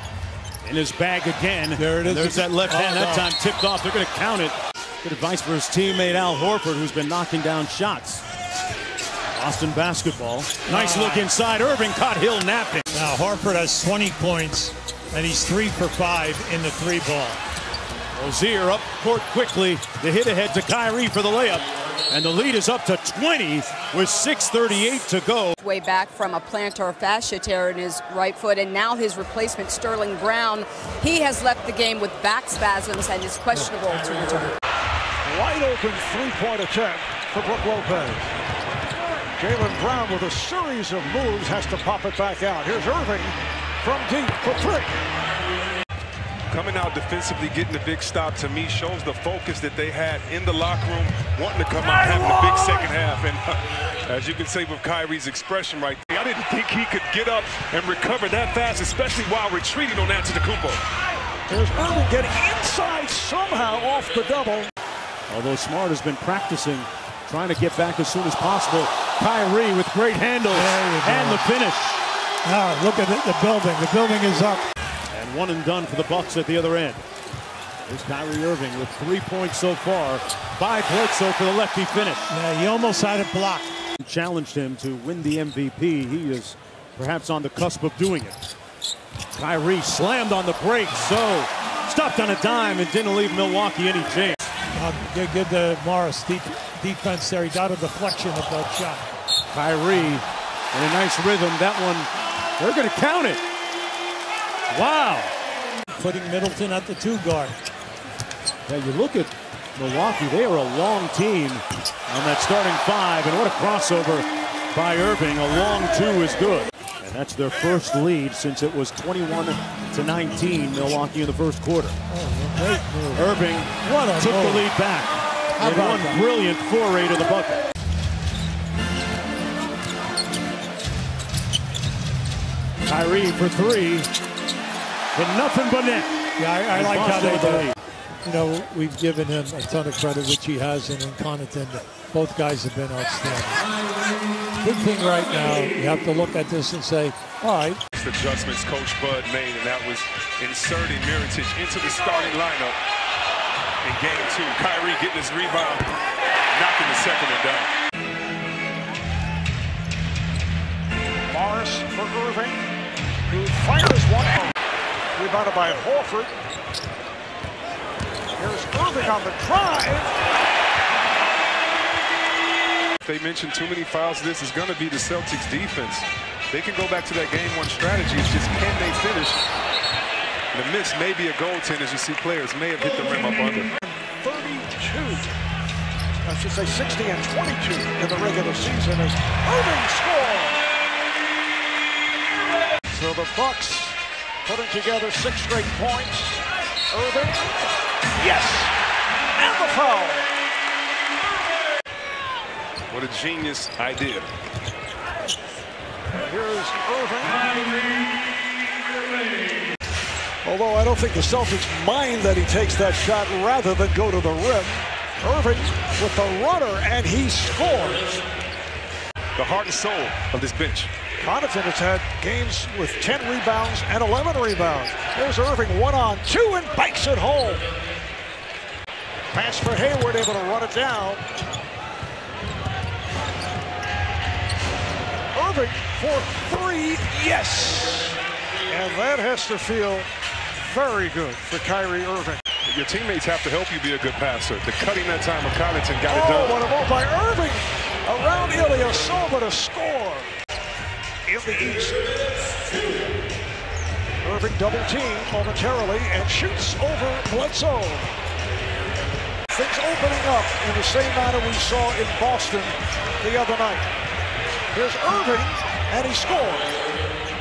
In his bag again. There it is. There's that left hand. Oh, that time tipped off. They're going to count it. Good advice for his teammate Al Horford, who's been knocking down shots. Boston basketball. Nice look inside. Irving caught Hill napping. Now, Horford has 20 points, and he's three for five in the three ball. Rozier up court quickly. The hit ahead to Kyrie for the layup. And the lead is up to 20 with 6.38 to go. way back from a plantar fascia tear in his right foot, and now his replacement, Sterling Brown, he has left the game with back spasms and is questionable to return. Wide open three-point attempt for Brook Lopez. Jaylen Brown with a series of moves has to pop it back out. Here's Irving from deep for three. Coming out defensively, getting the big stop, to me, shows the focus that they had in the locker room, wanting to come out, having a big second half. And uh, as you can see with Kyrie's expression right there, I didn't think he could get up and recover that fast, especially while retreating on Antetokounmpo. There's Irving getting inside somehow off the double. Although Smart has been practicing, trying to get back as soon as possible. Kyrie with great handles and the finish. Now look at the, the building. The building is up. And one and done for the Bucks at the other end. Here's Kyrie Irving with three points so far. By Bledsoe for the lefty finish. Yeah, he almost had it blocked. Challenged him to win the MVP. He is perhaps on the cusp of doing it. Kyrie slammed on the break, so stopped on a dime and didn't leave Milwaukee any chance. Uh, good, good uh, Morris deep, defense there. He got a deflection of that shot. Kyrie in a nice rhythm. That one, they're going to count it. Wow. Putting Middleton at the two guard. Yeah, you look at Milwaukee, they are a long team on that starting five, and what a crossover by Irving. A long two is good. And that's their first lead since it was 21 to 19, Milwaukee in the first quarter. Oh, Irving took the lead back How about one that? brilliant foray to the bucket. Kyrie for three, but nothing but net. Yeah, I, I And like how they do. You know, we've given him a ton of credit, which he has, and in Connaughton, both guys have been outstanding. Good thing right now, you have to look at this and say, all right, The adjustments Coach Bud made, and that was inserting Mirotic into the starting lineup in game two. Kyrie getting his rebound, knocking the second and down. Morris for Irving, who fires one out. Rebounded by Horford. Here's Irving on the drive. If they mention too many fouls, this is going to be the Celtics defense. They can go back to that game one strategy. It's just can they finish? The miss may be a goaltend, as you see players may have hit the rim up under. 32. I should say 60 and 22 in the regular season as Irving scores. So the Bucks putting together six straight points. Irving, yes, and the foul. What a genius idea. Here's Irving. Although I don't think the Celtics mind that he takes that shot rather than go to the rim. Irving with the runner, and he scores. The heart and soul of this bench. Connaughton has had games with 10 rebounds and 11 rebounds. There's Irving, one on two, and bikes it home. Pass for Hayward, able to run it down. Irving for three, yes! And that has to feel very good for Kyrie Irving. Your teammates have to help you be a good passer. The cutting that time of Connaughton got it Oh, done. what a move by Irving! Around Ilyasova to score in the East. Irving double team momentarily and shoots over Bledsoe. Things opening up in the same manner we saw in Boston the other night. Here's Irving, and he scores.